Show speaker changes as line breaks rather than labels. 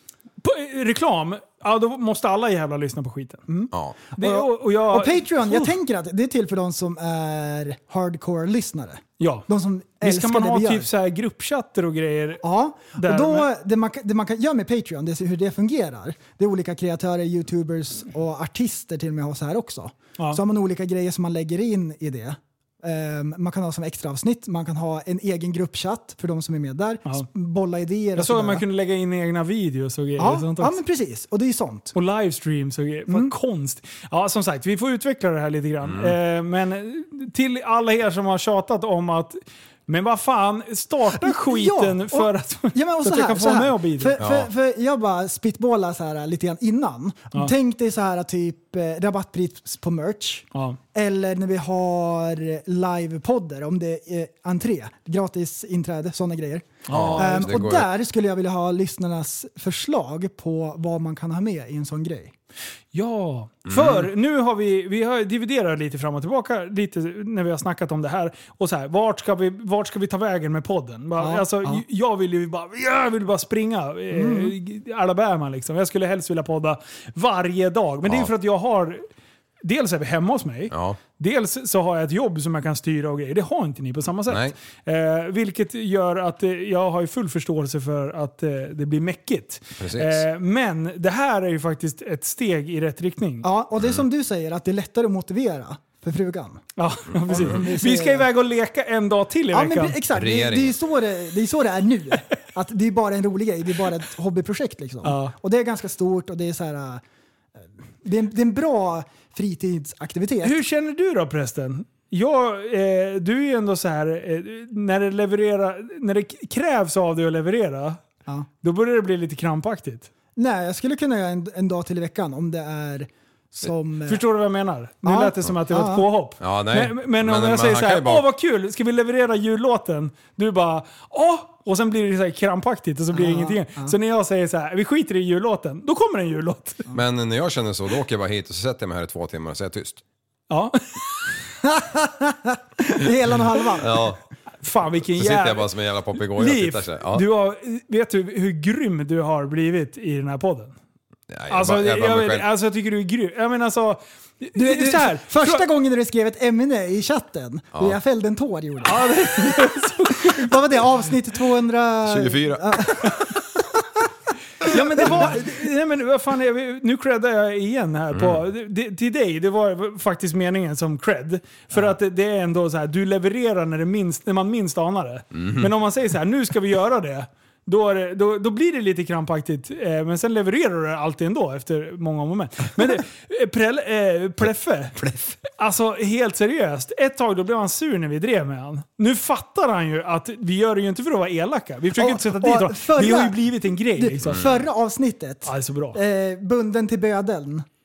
på, eh, reklam, ja, då måste alla jävla lyssna på skiten. Mm.
Ja.
Det, och, och, jag,
Och Patreon, jag
Oh,
tänker att det är till för de som är hardcore-lyssnare.
Ja.
De som
Visst
älskar
kan man
det
ha
vi gör.
typ så här gruppchatter och grejer?
Ja,
Där
och då,
med-
det, man, kan- det man kan göra med Patreon, det är hur det fungerar. Det är olika kreatörer, youtubers och artister till och med har så här också.
Ja.
Så har man olika grejer som man lägger in i det. Ehm, man kan ha som extra avsnitt, man kan ha en egen gruppchatt för de som är med där.
Ja.
S- Bolla idéer
Jag
och
såg att
sådär.
man kunde lägga in egna videos och grejer. och
Ja,
sånt
ja
också.
men Mm. precis. Och det är ju sånt.
Och livestreams och grejer. Vad konst. Ja, som sagt, vi får utveckla det här lite grann. Eh, men till alla er som har tjatat om att men vad fan, starta skiten
Ja, och-
för att,
Ja, men och
så
så
att
här,
jag kan
så
få vara
här.
med och bidra.
För, för, för jag bara spitballar så här lite grann innan.
Ja.
Tänk dig så här typ eh, rabattpris på merch.
Ja.
Eller när vi har livepoddar, om det är eh, entré, gratis inträde, sådana grejer.
Ja,
Ehm,
just det, det
och
går ju.
där skulle jag vilja ha lyssnarnas förslag på vad man kan ha med i en sån grej.
Ja,
Mm.
för nu har vi, vi har dividerat lite fram och tillbaka lite när vi har snackat om det här. Och så här, vart ska vi, vart ska vi ta vägen med podden? Bara,
Ja,
alltså,
ja.
Jag vill ju bara, jag vill bara springa eh,
Mm.
Alabama liksom. Jag skulle helst vilja podda varje dag. Men det är ju
Ja.
för att jag har, dels är vi hemma hos mig.
Ja.
Dels så har jag ett jobb som jag kan styra och grejer. Det har inte ni på samma sätt. Eh, vilket gör att eh, jag har ju full förståelse för att eh, det blir mäckigt.
Precis.
Eh, men det här är ju faktiskt ett steg i rätt riktning. Ja,
Ja, och det är
Mm.
som du säger, att det är lättare att motivera för frugan.
ja, precis.
det
Vi
ser
ska
jag.
iväg och leka en dag till i
Ja, men
veckan.
pre- exakt. Det, det, är ju
Regeringen.
så det, det är så det är nu. Att det är bara en rolig grej, det är bara ett hobbyprojekt. Liksom.
Ja.
Och det är ganska stort och det är så här... eh, Det är en, det är en bra fritidsaktivitet.
Hur känner du då prästen? Ja, eh, du är ju ändå så här, eh, när, det levererar, när det k- krävs av dig att leverera,
Ja.
då börjar det bli lite krampaktigt.
Nej, jag skulle kunna göra en, en dag till i veckan om det är som... eh,
Förstår du vad jag menar? Nu
Ja.
lät det som att det var
Ja.
ett påhopp.
Ja, nej.
Men, men,
Men-
om
men
jag säger
han
så
kan
här,
ju bara-
åh vad kul, ska vi leverera jullåten? Du bara, åh! Och sen blir det så här krampaktigt och så blir det
Ja,
ingenting. Så när jag säger så här, vi skiter i jullåten, då kommer en jullåt.
Men när jag känner så, då åker jag bara hit och så sätter jag mig här i två timmar och så är jag tyst.
Ja.
Det är hela och halva.
Ja.
Fan vilken
Så sitter jag
jävla...
bara som en jävla papegoja och
Liv,
tittar så här. Ja.
du har, vet du hur grym du har blivit i den här podden?
Ja, jag
Alltså,
bara-
jag,
jag bara mig
vet-
själv.
alltså, jag tycker du är grym. Jag menar alltså...
Du, du,
så här,
första
Fra-
gången när du skrev ett ämne i chatten, och jag fällde en tår gjorde jag. Vad var det? Avsnitt 200...
24.
Ja men det var... Nej men vad fan, jag, nu creddar jag igen här på...
Mm.
Det, till dig, det var faktiskt meningen som cred. För att det, det är ändå så här, du levererar när, det minst, när man minst anar det.
Mm.
Men om man säger så här, nu ska vi göra det. Då, är det, då, då blir det lite krampaktigt, eh, men sen levererar du det alltid ändå efter många om och men. Men eh, prel, eh, Pleffe, alltså helt seriöst. Ett tag då blev han sur när vi drev med han. Nu fattar han ju att vi gör det ju inte för att vara elaka. Vi försöker
Och-
inte sätta
och
dit honom. Vi
förra-
har ju blivit en grej
Du,
liksom.
Förra avsnittet,
Ja, det är så bra.
eh, bunden till bödeln.